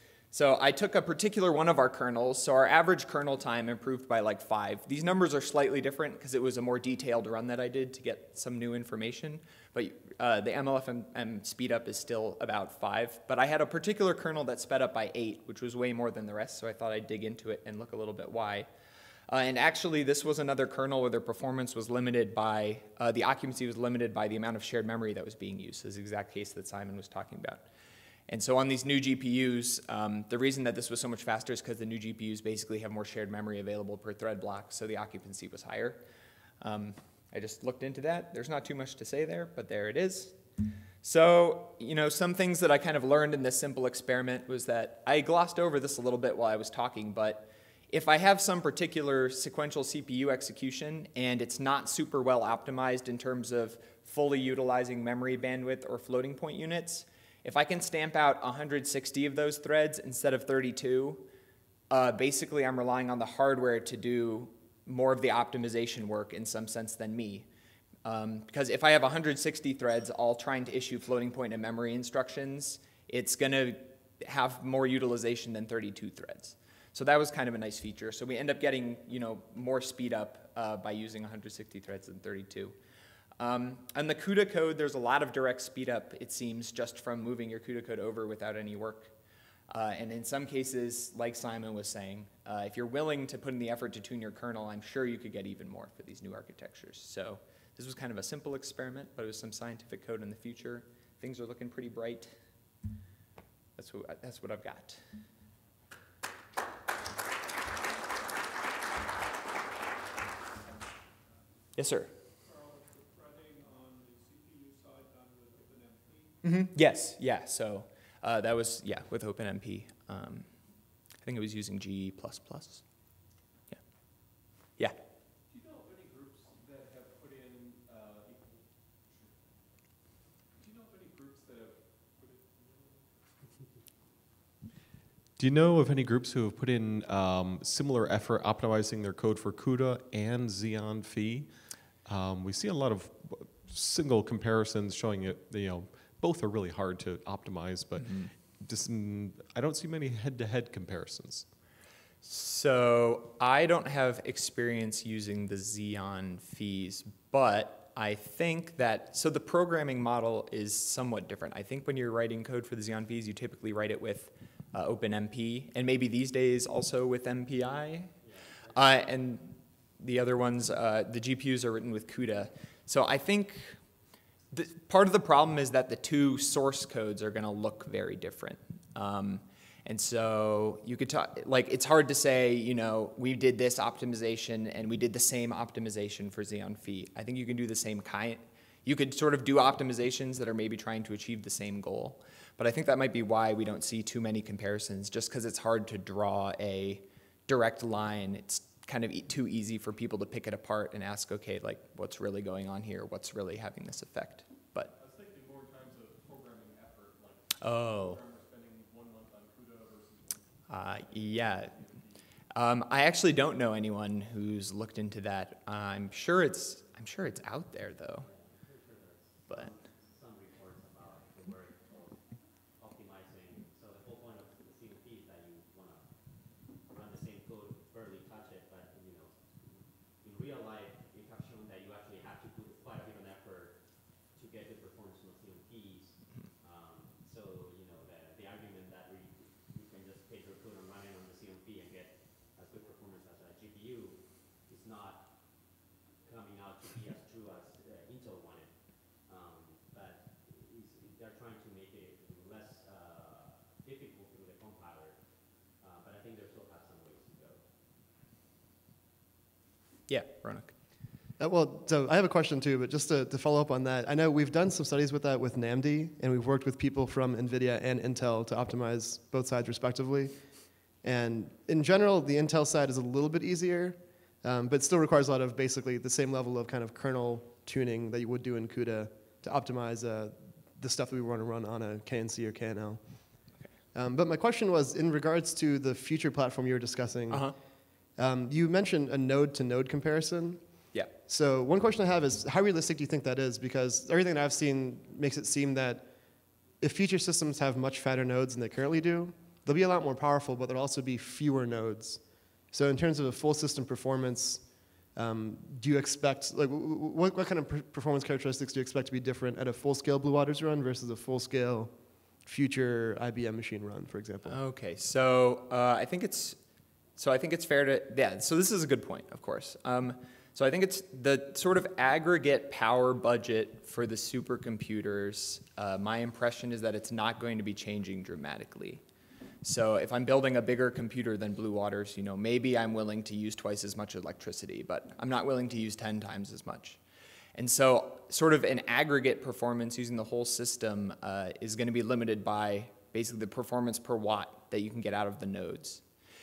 so I took a particular one of our kernels. So our average kernel time improved by like five. These numbers are slightly different because it was a more detailed run that I did to get some new information. But uh, the MLFM speed up is still about five. But I had a particular kernel that sped up by eight, which was way more than the rest. So I thought I'd dig into it and look a little bit why. Uh, and actually, this was another kernel where the performance was limited by, uh, the occupancy was limited by the amount of shared memory that was being used. This exact case that Simon was talking about. And so on these new GPUs, um, the reason that this was so much faster is because the new GPUs basically have more shared memory available per thread block, so the occupancy was higher. Um, I just looked into that. There's not too much to say there, but there it is. So, you know, some things that I kind of learned in this simple experiment was that I glossed over this a little bit while I was talking, but if I have some particular sequential CPU execution and it's not super well optimized in terms of fully utilizing memory bandwidth or floating point units, if I can stamp out 160 of those threads instead of 32, uh, basically I'm relying on the hardware to do more of the optimization work in some sense than me. Um, because if I have 160 threads all trying to issue floating point and memory instructions, it's going to have more utilization than 32 threads. So that was kind of a nice feature. So we end up getting you know more speed up uh, by using 160 threads than 32. Um, the CUDA code, there's a lot of direct speed up, it seems, just from moving your CUDA code over without any work. Uh, and in some cases, like Simon was saying, uh, if you're willing to put in the effort to tune your kernel, I'm sure you could get even more for these new architectures. So this was kind of a simple experiment, but it was some scientific code in the future. Things are looking pretty bright. That's what, that's what I've got. Yes, sir. Mm-hmm. Yes, yeah. So uh, that was yeah with OpenMP. Um, I think it was using G++. Yeah. Yeah. Do you know of any groups that have put in? Uh, do you know of any groups that have put in? Do you know of any groups who have put in um, similar effort optimizing their code for CUDA and Xeon Phi? Um, we see a lot of single comparisons showing it, you know, both are really hard to optimize, but mm-hmm. just, mm, I don't see many head-to-head comparisons. So I don't have experience using the Xeon Phis, but I think that so the programming model is somewhat different. I think when you're writing code for the Xeon Phis, you typically write it with uh, OpenMP, and maybe these days also with MPI. Uh, and the other ones, uh, the GPUs are written with CUDA. So I think the, part of the problem is that the two source codes are going to look very different. Um, and so you could talk, like, it's hard to say, you know, we did this optimization and we did the same optimization for Xeon Phi. I think you can do the same kind. You could sort of do optimizations that are maybe trying to achieve the same goal. But I think that might be why we don't see too many comparisons, just because it's hard to draw a direct line. It's kind of too easy for people to pick it apart and ask, okay, like what's really going on here? What's really having this effect? But I was thinking more in terms of programming effort, like oh, uh, yeah. Um, I actually don't know anyone who's looked into that. I'm sure it's I'm sure it's out there though, but. fairly it's not coming out to be as true as Intel wanted. Um, but it's, they're trying to make it less uh, difficult through the compiler. Uh, but I think they still have some ways to go. Yeah, Ronak. Uh, well, so I have a question too, but just to, to follow up on that, I know we've done some studies with that with NAMD, and we've worked with people from NVIDIA and Intel to optimize both sides respectively. And in general, the Intel side is a little bit easier, um, but still requires a lot of basically the same level of kind of kernel tuning that you would do in CUDA to optimize uh, the stuff that we want to run on a KNC or KNL. Um, but my question was in regards to the future platform you were discussing. Uh huh. Um, you mentioned a node to node comparison. Yeah. So one question I have is how realistic do you think that is? Because everything that I've seen makes it seem that if future systems have much fatter nodes than they currently do, they'll be a lot more powerful, but there'll also be fewer nodes. So in terms of a full system performance, um, do you expect like what, what kind of per- performance characteristics do you expect to be different at a full scale Blue Waters run versus a full scale future IBM machine run, for example? Okay, so uh, I think it's so I think it's fair to yeah. So this is a good point, of course. Um, so I think it's the sort of aggregate power budget for the supercomputers. Uh, my impression is that it's not going to be changing dramatically. So if I'm building a bigger computer than Blue Waters, you know, maybe I'm willing to use twice as much electricity, but I'm not willing to use 10 times as much. And so, sort of an aggregate performance using the whole system uh, is going to be limited by basically the performance per watt that you can get out of the nodes.